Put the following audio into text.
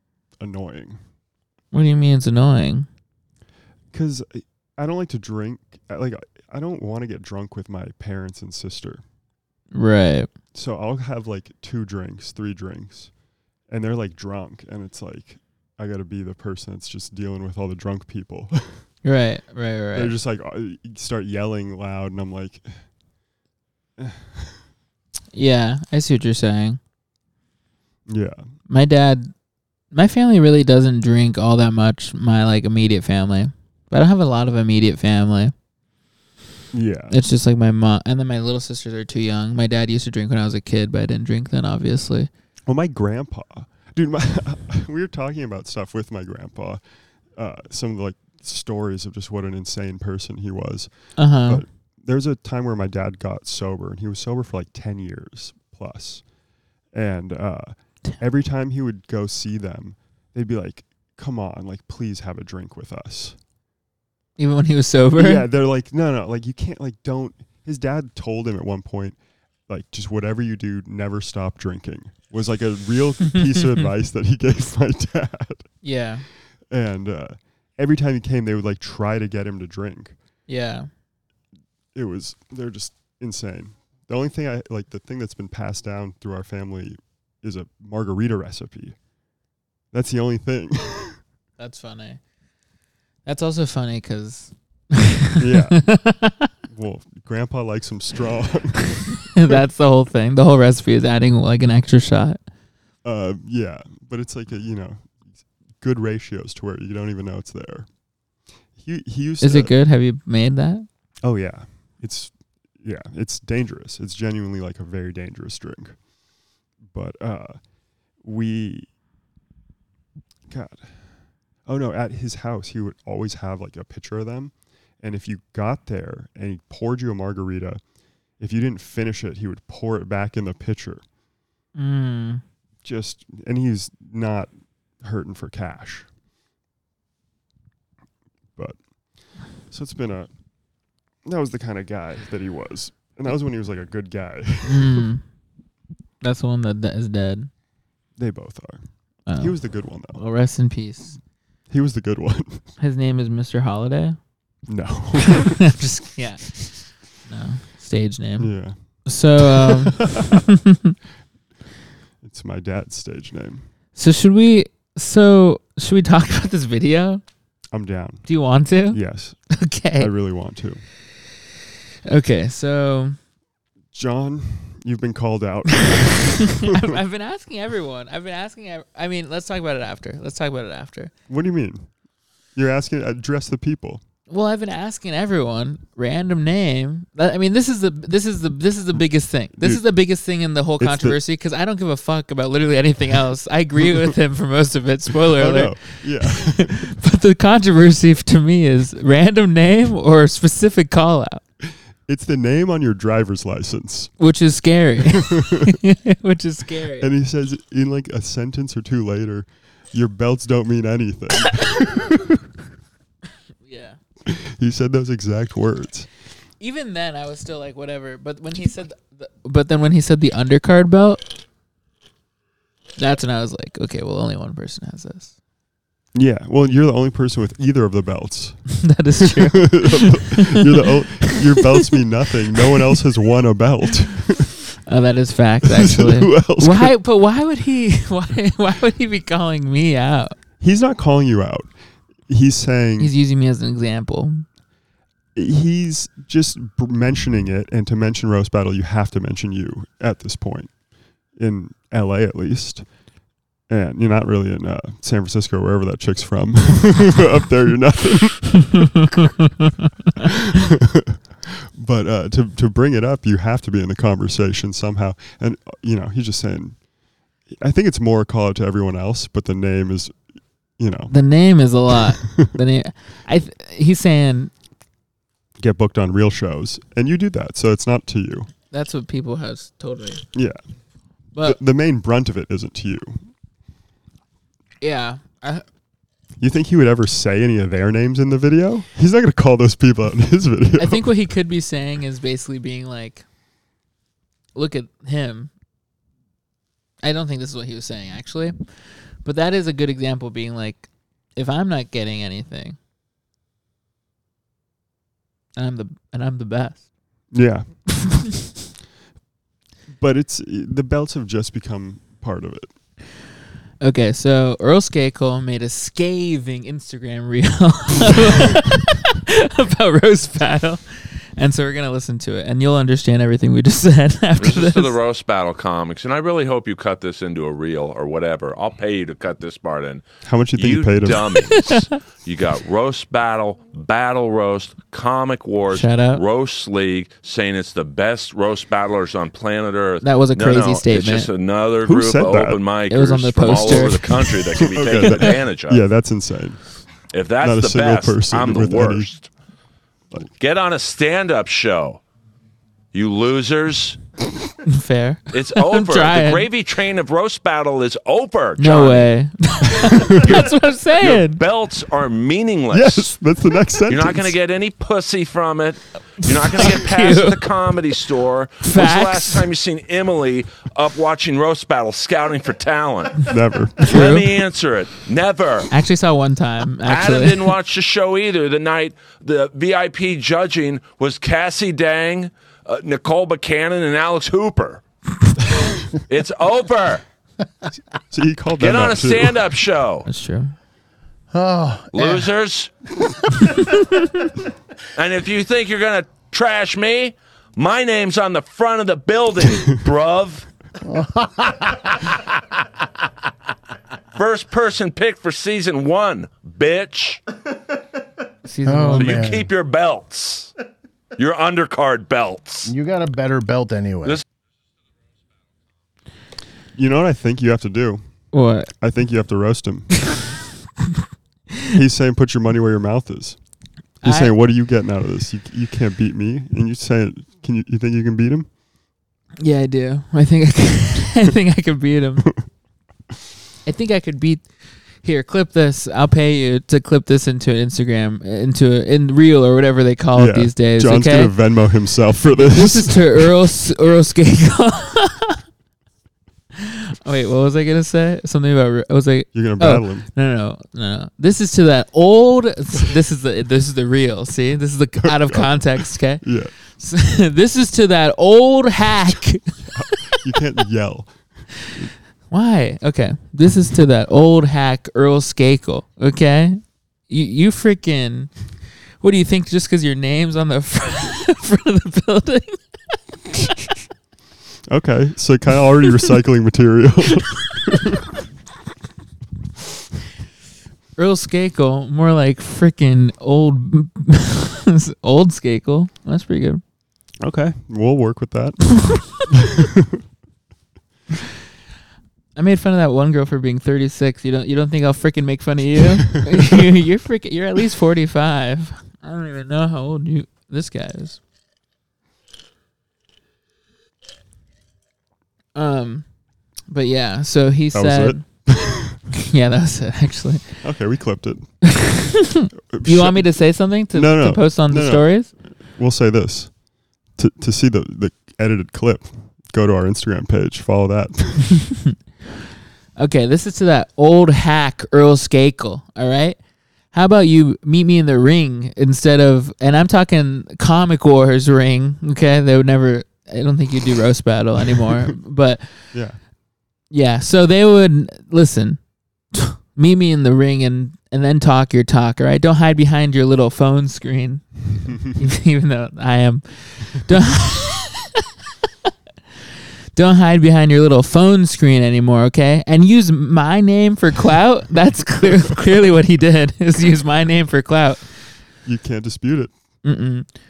annoying What do you mean it's annoying? because I don't like to drink. I- Like, I don't want to get drunk with my parents and sister. Right. so I'll have like two drinks, three drinks, and they're like drunk, and it's like I gotta be the person that's just dealing with all the drunk people. Right, right, right. they're just like uh, you start yelling loud, and I'm like, yeah, I see what you're saying. yeah, My dad, my family really doesn't drink all that much, my like immediate family. But I don't have a lot of immediate family. yeah, It's just like my mom, and then my little sisters are too young. My dad used to drink when I was a kid, but I didn't drink then, obviously. Well, my grandpa, dude, my, we were talking about stuff with my grandpa, uh, some of the, like stories of just what an insane person he was. Uh huh. But there was a time where my dad got sober, and he was sober for like ten years plus. And uh, every time he would go see them, they'd be like, "Come on, like please have a drink with us." Even when he was sober. Yeah, they're like, "No, no, like you can't, like don't." His dad told him at one point, like, "Just whatever you do, never stop drinking." Was like a real piece of advice that he gave my dad. Yeah. And uh, every time he came, they would like try to get him to drink. Yeah. it was they're just insane. The only thing I like the thing that's been passed down through our family is a margarita recipe. That's the only thing. That's funny. That's also funny because yeah. Well, grandpa likes them strong. that's the whole thing. The whole recipe is adding like an extra shot. Uh, yeah, but it's like a, you know, good ratios to where you don't even know it's there. He he used Is to, it good? Have you made that? Oh yeah. It's yeah, it's dangerous. It's genuinely like a very dangerous drink. But uh we God. Oh no, at his house he would always have like a picture of them. And if you got there and he poured you a margarita, if you didn't finish it, he would pour it back in the pitcher. Mm. Just and he's not hurting for cash. But so it's been a that was the kind of guy that he was. And that was when he was like a good guy. Mm. That's the one that, that is dead. they both are. Oh, He was the good one though. Well, rest in peace. He was the good one. His name is Mr. Holiday. no. I'm just yeah. No stage name. yeah. So um, It's my dad's stage name. so should we so should we talk about this video? I'm down. Do you want to? Yes, I Okay. really want to. Okay. So John, you've been called out. I've, I've been asking everyone. I've been asking. ev- I mean, let's talk about it after. Let's talk about it after. what do you mean? You're asking address the people. Well, I've been asking everyone random name. That- I mean, this is the this is the this is the biggest thing. This Dude. is the biggest thing in the whole the- controversy because I don't give a fuck about literally anything else. I agree with him for most of it. Spoiler Oh alert. no. Yeah. But the controversy f- to me is random name or specific call out, it's the name on your driver's license. which is scary. which is scary. And he says in like a sentence or two later, your belts don't mean anything. yeah. he said those exact words. Even then, I was still like, whatever. But when he said, the, but then when he said the undercard belt, that's when I was like, okay, well, only one person has this. Yeah. Well, you're the only person with either of the belts. that is true. You're the o- your belts mean nothing. No one else has won a belt. Oh, that is fact, actually. Who else? could- why? But why would he? Why? Why would he be calling me out? He's not calling you out. He's saying He's using me as an example. he's just b- mentioning it, and to mention roast battle, you have to mention you at this point in L.A. at least, and you're not really in uh, San Francisco, wherever that chick's from. Up there, you're nothing. but uh, to to bring it up, you have to be in the conversation somehow, and uh, you know he's just saying. I think it's more a call out to everyone else, but the name is, you know, The name is a lot. the name. I. Th- he's saying get booked on real shows, and you do that, so it's not to you. that's what people have s- told me. Yeah. But the main brunt of it isn't to you. yeah, I, You think he would ever say any of their names in the video? He's not going to call those people out in his video. I think what he could be saying is basically being like, "Look at him." I don't think this is what he was saying actually, but that is a good example. Being like, if I'm not getting anything, and I'm the and I'm the best. yeah. but it's the belts have just become part of it. Okay, so Earl Skakel made a scathing Instagram reel about roast battle, and so we're gonna listen to it, and you'll understand everything we just said after This is this. to the roast battle comics, and I really hope you cut this into a reel or whatever. I'll pay you to cut this part in. How much you think you paid him? dummies. you got roast battle, battle roast, comic wars, Shout out. roast league, saying it's the best roast battlers on planet Earth. That was a No, crazy no, statement. It's just another Who group said of that? open micers It was on the from all poster. over the country that can be Okay, taken that- advantage of. Yeah, that's insane. If that's Not a the single best, person I'm the with any- worst. Get on a stand-up show, you losers. Fair. It's over. the trying. gravy train of roast battle is over. No Johnny. way. That's what I'm Your saying. belts are meaningless. Yes, that's the next sentence. You're not going to get any pussy from it. You're not going to get past you. the comedy store. When's the last Facts. time you seen Emily up watching roast battle, scouting for talent? never. Let me answer it. Never. Actually, saw one time. Adam Actually, didn't watch the show either. The night the VIP judging was Cassie Dang, uh, Nicole Buchanan, and Alex Hooper. it's over. So he called Get them on out a too. stand-up show. that's true. losers. and if you think you're gonna trash me, my name's on the front of the building, bruv. First person picked for season one, bitch. Season Oh, one. You man. keep your belts, your undercard belts. You got a better belt anyway. This- You know what I think you have to do? What? I think you have to roast him. He's saying, "Put your money where your mouth is." He's I- saying, "What are you getting out of this? You, you can't beat me." And you say, "Can you? You think you can beat him?" Yeah, I do. I think I, could, I think I could beat him. I think I could beat. Here, clip this. I'll pay you to clip this into an Instagram, uh, into a, in reel or whatever they call it these days. John's okay. gonna Venmo himself for this. this is to Earl S- Earl Skakel. Wait, what was I gonna say? Something about re- I was like, You're gonna oh, battle him. No, no, no, no. This is to that old. This is the this is the real. See, this is the out of context. Okay, Yeah, this is to that old hack. you can't yell. Why? Okay, this is to that old hack Earl Skakel. Okay, you you freaking. What do you think? Just because your name's on the front, front of the building, Okay, so kind of already recycling material. Earl Skakel, more like freaking old old Skakel. That's pretty good. okay, we'll work with that. I made fun of that one girl for being 36. You don't you don't think I'll freaking make fun of you? you're freaking you're at least 45. I don't even know how old you this guy is. Um but yeah, so he That was said Yeah, that was it actually. Okay, we clipped it. Do you want me to say something to, No, no. to post on No, the no. stories? We'll say this to to see the the edited clip. Go to our Instagram page. Follow that. Okay, this is to that old hack Earl Skakel, all right? How about you meet me in the ring instead of, and I'm talking Comic Wars ring, okay? They would never, I don't think you do roast battle anymore. but yeah. yeah, so they would, listen, meet me in the ring and, and then talk your talk, all right? Don't hide behind your little phone screen, even though I am. Don't, don't hide behind your little phone screen anymore, okay? And use my name for clout. That's clear, clearly what he did is use my name for clout. You can't dispute it.